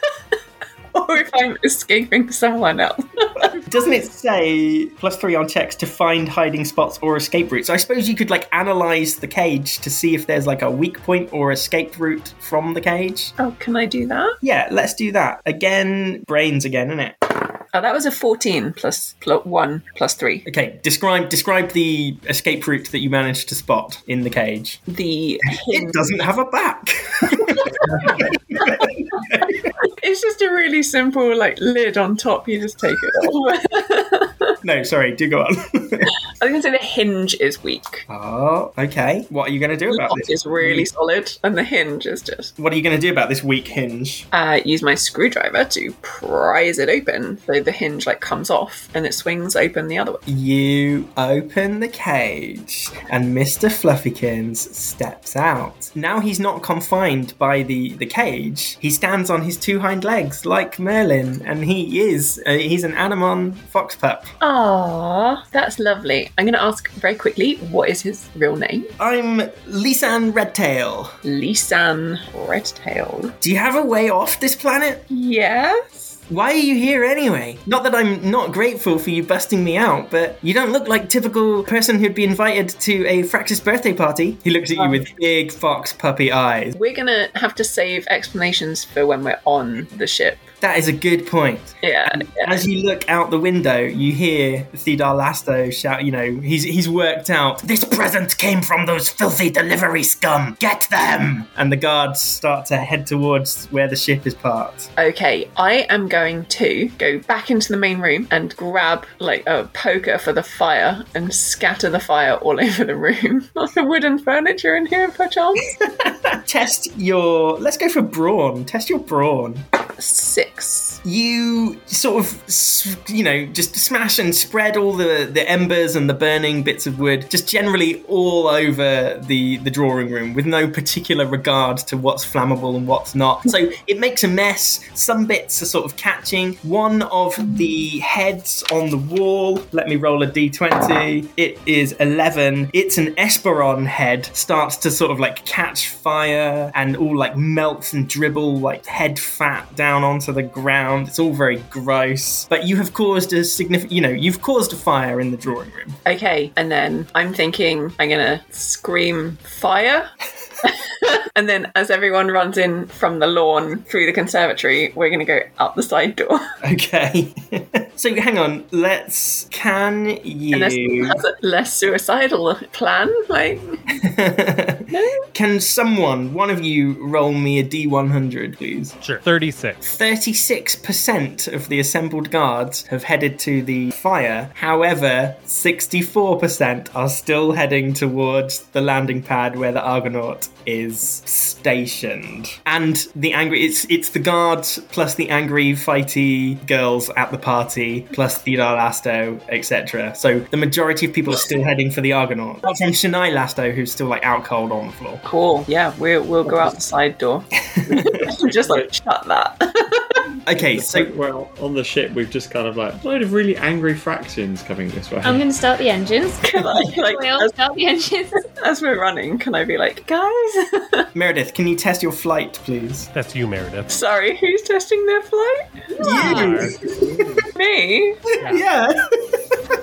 or if I'm escaping someone else? Doesn't it say plus three on checks to find hiding spots or escape routes? I suppose you could like analyze the cage to see if there's like a weak point or escape route from the cage. Oh, can I do that? Yeah, let's do that again. Brains again, innit? Oh, that was a 14 plus, plus 1 plus 3. Okay, describe describe the escape route that you managed to spot in the cage. The It doesn't have a back. It's just a really simple, like, lid on top. You just take it off. no, sorry, do go on. I was going to say the hinge is weak. oh, okay. What are you going to do The about lock this? Mm-hmm. is really solid, and the hinge is just. What are you going to do about this weak hinge? Uh, use my screwdriver to prise it open, so the hinge like comes off and it swings open the other way. You open the cage, and Mr. Fluffykins steps out. Now he's not confined by the, the cage. He stands on his two hind legs like Merlin, and he is uh, he's an Animon fox pup. Ah, that's lovely. I'm going to ask very quickly what is his real name? I'm Lisan Redtail. Lisan Redtail. Do you have a way off this planet? Yes. Why are you here anyway? Not that I'm not grateful for you busting me out, but you don't look like typical person who'd be invited to a Fraxis birthday party. He looks at you with big fox puppy eyes. We're going to have to save explanations for when we're on the ship. That is a good point. Yeah. yeah. As you look out the window, you hear Thedar Lasto shout, you know, he's he's worked out. This present came from those filthy delivery scum. Get them. And the guards start to head towards where the ship is parked. Okay, I am going to go back into the main room and grab like a poker for the fire and scatter the fire all over the room. Lots the wooden furniture in here, perchance. Test your let's go for brawn. Test your brawn. Six. you sort of s- you know just smash and spread all the the embers and the burning bits of wood just generally all over the the drawing room with no particular regard to what's flammable and what's not so it makes a mess some bits are sort of catching one of the heads on the wall let me roll a d20 it is 11 it's an esperon head starts to sort of like catch fire and all like melts and dribble like head fat down onto the ground. It's all very gross. But you have caused a significant, you know, you've caused a fire in the drawing room. Okay, and then I'm thinking I'm gonna scream fire. and then as everyone runs in from the lawn through the conservatory, we're gonna go out the side door. Okay. So hang on, let's. Can Unless you? that's a less suicidal plan, like can someone, one of you, roll me a d100, please? Sure. 36. 36% of the assembled guards have headed to the fire. However, 64% are still heading towards the landing pad where the Argonaut is stationed. And the angry it's it's the guards plus the angry fighty girls at the party plus Theodore Lasto, etc. So the majority of people are still heading for the Argonaut. Apart from Shania Lasto who's still like out cold on the floor. cool. Yeah, we're, we'll go out the side door. Just like shut that. Okay, so well, on the ship, we've just kind of like a load of really angry fractions coming this way. I'm going to start the engines. like, like, we all as, start the engines. as we're running, can I be like, guys? Meredith, can you test your flight please? That's you, Meredith. Sorry, who's testing their flight? Me. Yeah.